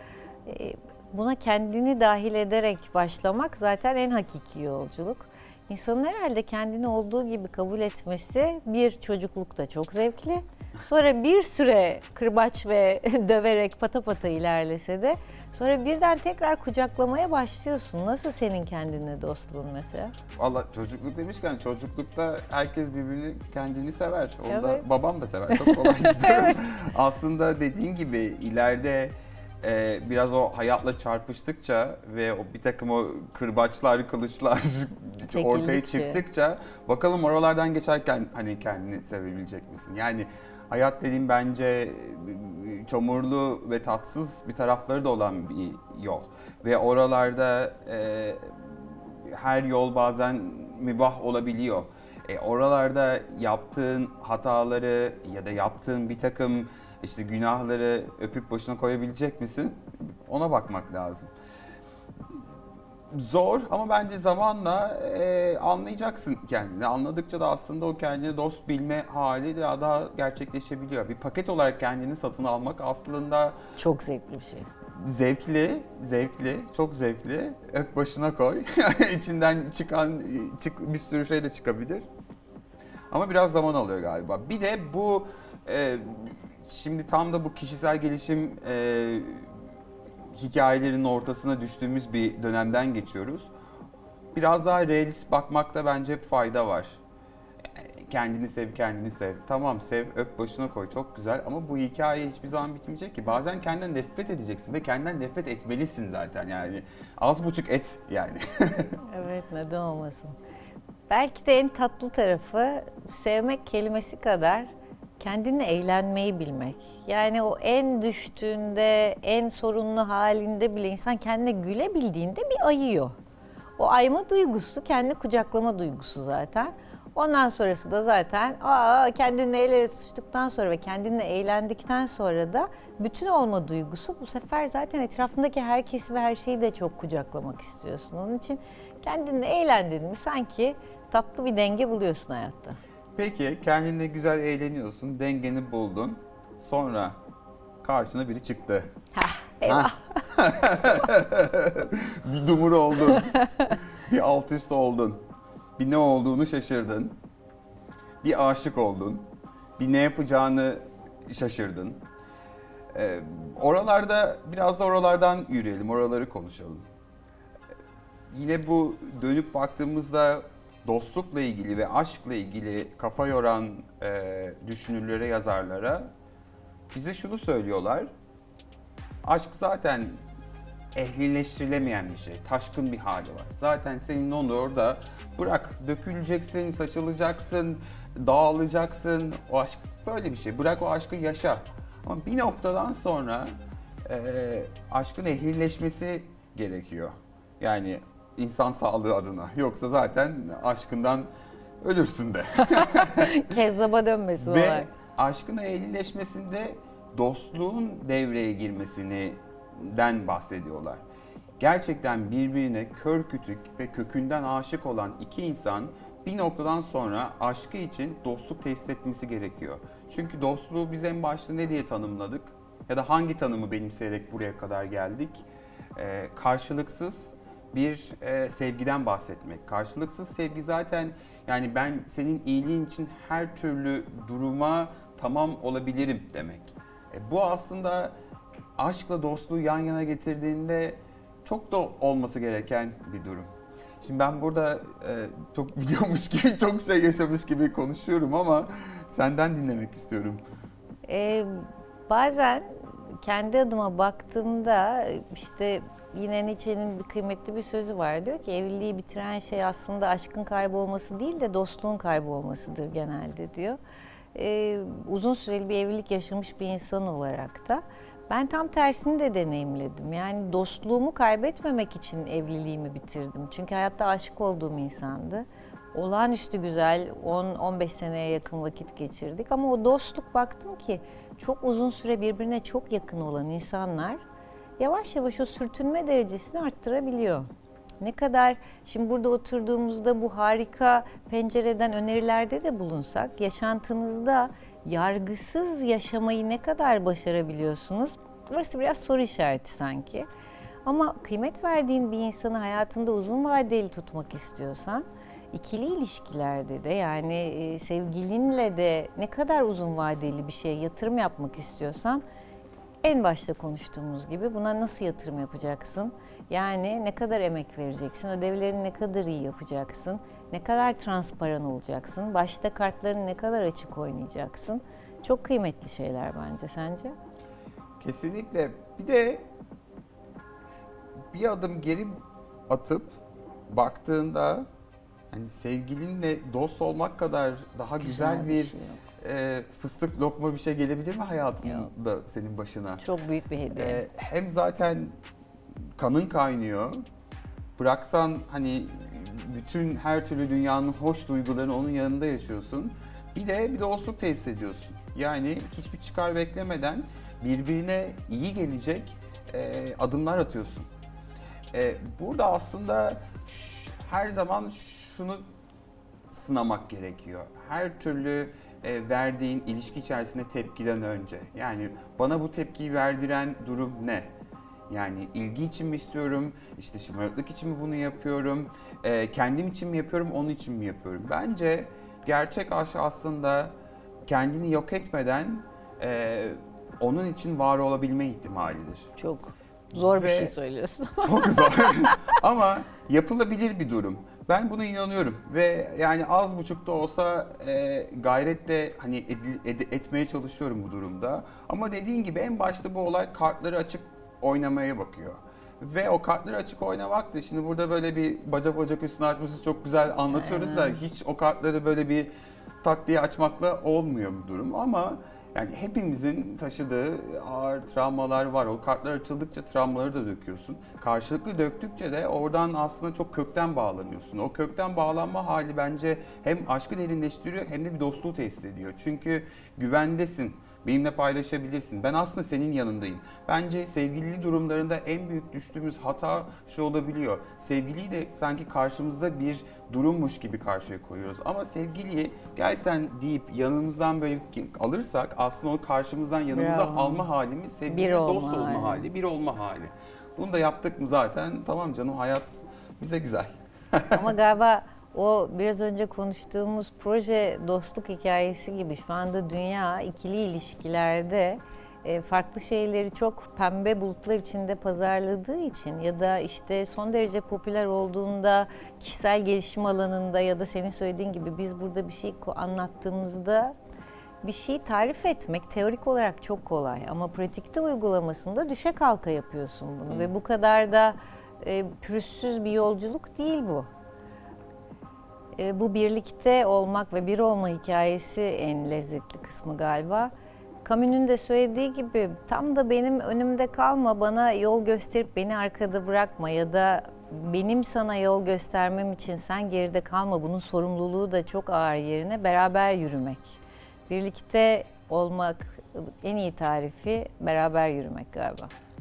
Buna kendini dahil ederek başlamak zaten en hakiki yolculuk. İnsanın herhalde kendini olduğu gibi kabul etmesi bir çocuklukta çok zevkli. Sonra bir süre kırbaç ve döverek pata pata ilerlese de sonra birden tekrar kucaklamaya başlıyorsun. Nasıl senin kendine dostluğun mesela? Valla çocukluk demişken çocuklukta herkes birbirini kendini sever. Onda Evet. babam da sever. Çok kolay bir durum. Aslında dediğin gibi ileride e, biraz o hayatla çarpıştıkça ve o bir takım o kırbaçlar, kılıçlar ortaya Çekildikçe. çıktıkça bakalım oralardan geçerken hani kendini sevebilecek misin? Yani hayat dediğim bence e, çamurlu ve tatsız bir tarafları da olan bir yol. Ve oralarda e, her yol bazen mübah olabiliyor. E, oralarda yaptığın hataları ya da yaptığın bir takım işte günahları öpüp başına koyabilecek misin? Ona bakmak lazım. Zor ama bence zamanla e, anlayacaksın kendini. Anladıkça da aslında o kendini dost bilme hali daha daha gerçekleşebiliyor. Bir paket olarak kendini satın almak aslında Çok zevkli bir şey. Zevkli, zevkli, çok zevkli. Öp başına koy. İçinden çıkan çık bir sürü şey de çıkabilir. Ama biraz zaman alıyor galiba. Bir de bu e, şimdi tam da bu kişisel gelişim e, hikayelerinin ortasına düştüğümüz bir dönemden geçiyoruz. Biraz daha realist bakmakta bence fayda var. Kendini sev, kendini sev. Tamam sev, öp başına koy. Çok güzel ama bu hikaye hiçbir zaman bitmeyecek ki. Bazen kendinden nefret edeceksin ve kendinden nefret etmelisin zaten yani. Az buçuk et yani. Evet neden olmasın. Belki de en tatlı tarafı sevmek kelimesi kadar kendini eğlenmeyi bilmek. Yani o en düştüğünde, en sorunlu halinde bile insan kendine gülebildiğinde bir ayıyor. O ayma duygusu kendi kucaklama duygusu zaten. Ondan sonrası da zaten aa, kendinle el ele tutuştuktan sonra ve kendinle eğlendikten sonra da bütün olma duygusu bu sefer zaten etrafındaki herkesi ve her şeyi de çok kucaklamak istiyorsun. Onun için kendinle eğlendin mi sanki tatlı bir denge buluyorsun hayatta. Peki kendinle güzel eğleniyorsun, dengeni buldun. Sonra karşına biri çıktı. Hah, eyvah. bir dumur oldun. bir alt üst oldun. Bir ne olduğunu şaşırdın. Bir aşık oldun. Bir ne yapacağını şaşırdın. Ee, oralarda biraz da oralardan yürüyelim, oraları konuşalım. Ee, Yine bu dönüp baktığımızda dostlukla ilgili ve aşkla ilgili kafa yoran e, düşünürlere, yazarlara bize şunu söylüyorlar. Aşk zaten ehlileştirilemeyen bir şey. Taşkın bir hali var. Zaten senin onu orada bırak döküleceksin, saçılacaksın, dağılacaksın. O aşk böyle bir şey. Bırak o aşkı yaşa. Ama bir noktadan sonra e, aşkın ehlileşmesi gerekiyor. Yani insan sağlığı adına. Yoksa zaten aşkından ölürsün de. Kezzaba dönmesin Ve olay. aşkın ehlileşmesinde dostluğun devreye girmesinden bahsediyorlar. Gerçekten birbirine kör kütük ve kökünden aşık olan iki insan bir noktadan sonra aşkı için dostluk tesis etmesi gerekiyor. Çünkü dostluğu biz en başta ne diye tanımladık? Ya da hangi tanımı benimseyerek buraya kadar geldik? Ee, karşılıksız bir e, sevgiden bahsetmek. Karşılıksız sevgi zaten yani ben senin iyiliğin için her türlü duruma tamam olabilirim demek. E, bu aslında aşkla dostluğu yan yana getirdiğinde çok da olması gereken bir durum. Şimdi ben burada e, çok biliyormuş gibi, çok şey yaşamış gibi konuşuyorum ama senden dinlemek istiyorum. Ee, bazen kendi adıma baktığımda işte yine Nietzsche'nin bir kıymetli bir sözü var. Diyor ki evliliği bitiren şey aslında aşkın kaybolması değil de dostluğun kaybolmasıdır genelde diyor. Ee, uzun süreli bir evlilik yaşamış bir insan olarak da ben tam tersini de deneyimledim. Yani dostluğumu kaybetmemek için evliliğimi bitirdim. Çünkü hayatta aşık olduğum insandı. Olağanüstü güzel 10-15 seneye yakın vakit geçirdik ama o dostluk baktım ki çok uzun süre birbirine çok yakın olan insanlar yavaş yavaş o sürtünme derecesini arttırabiliyor. Ne kadar şimdi burada oturduğumuzda bu harika pencereden önerilerde de bulunsak yaşantınızda yargısız yaşamayı ne kadar başarabiliyorsunuz? Burası biraz soru işareti sanki. Ama kıymet verdiğin bir insanı hayatında uzun vadeli tutmak istiyorsan ikili ilişkilerde de yani e, sevgilinle de ne kadar uzun vadeli bir şeye yatırım yapmak istiyorsan en başta konuştuğumuz gibi buna nasıl yatırım yapacaksın? Yani ne kadar emek vereceksin? Ödevlerini ne kadar iyi yapacaksın? Ne kadar transparan olacaksın? Başta kartlarını ne kadar açık oynayacaksın? Çok kıymetli şeyler bence sence? Kesinlikle. Bir de bir adım geri atıp baktığında hani sevgilinle dost olmak kadar daha güzel, bir, şey yok. E, fıstık lokma bir şey gelebilir mi hayatında senin başına? Çok büyük bir hediye. E, hem zaten kanın kaynıyor. Bıraksan hani bütün her türlü dünyanın hoş duygularını onun yanında yaşıyorsun. Bir de bir dostluk tesis ediyorsun. Yani hiçbir çıkar beklemeden birbirine iyi gelecek e, adımlar atıyorsun. E, burada aslında her zaman şunu sınamak gerekiyor. Her türlü e, verdiğin ilişki içerisinde tepkiden önce. Yani bana bu tepkiyi verdiren durum ne? Yani ilgi için mi istiyorum, işte şımarıklık için mi bunu yapıyorum, e, kendim için mi yapıyorum, onun için mi yapıyorum? Bence gerçek aşk aslında kendini yok etmeden e, onun için var olabilme ihtimalidir. Çok zor bir Ve- şey söylüyorsun. Çok zor ama yapılabilir bir durum. Ben buna inanıyorum ve yani az buçuk da olsa e, gayretle hani edil- ed- etmeye çalışıyorum bu durumda. Ama dediğin gibi en başta bu olay kartları açık oynamaya bakıyor. Ve o kartları açık oynamak da şimdi burada böyle bir bacak bacak üstüne açması çok güzel anlatıyoruz da hiç o kartları böyle bir tak diye açmakla olmuyor bu durum ama yani hepimizin taşıdığı ağır travmalar var. O kartlar açıldıkça travmaları da döküyorsun. Karşılıklı döktükçe de oradan aslında çok kökten bağlanıyorsun. O kökten bağlanma hali bence hem aşkı derinleştiriyor hem de bir dostluğu tesis ediyor. Çünkü güvendesin. Benimle paylaşabilirsin. Ben aslında senin yanındayım. Bence sevgili durumlarında en büyük düştüğümüz hata şu olabiliyor. Sevgiliyi de sanki karşımızda bir durummuş gibi karşıya koyuyoruz. Ama sevgiliyi gel sen deyip yanımızdan böyle alırsak aslında o karşımızdan yanımıza Bravo. alma halimiz sevgili Bir dost olma olma hali. hali, bir olma hali. Bunu da yaptık mı zaten tamam canım hayat bize güzel. Ama galiba o biraz önce konuştuğumuz proje dostluk hikayesi gibi şu anda dünya ikili ilişkilerde e, farklı şeyleri çok pembe bulutlar içinde pazarladığı için ya da işte son derece popüler olduğunda kişisel gelişim alanında ya da senin söylediğin gibi biz burada bir şey anlattığımızda bir şeyi tarif etmek teorik olarak çok kolay ama pratikte uygulamasında düşe kalka yapıyorsun bunu ve bu kadar da e, pürüzsüz bir yolculuk değil bu. E, bu birlikte olmak ve bir olma hikayesi en lezzetli kısmı galiba. Camus'un de söylediği gibi tam da benim önümde kalma, bana yol gösterip beni arkada bırakma ya da benim sana yol göstermem için sen geride kalma. Bunun sorumluluğu da çok ağır yerine beraber yürümek. Birlikte olmak en iyi tarifi beraber yürümek galiba.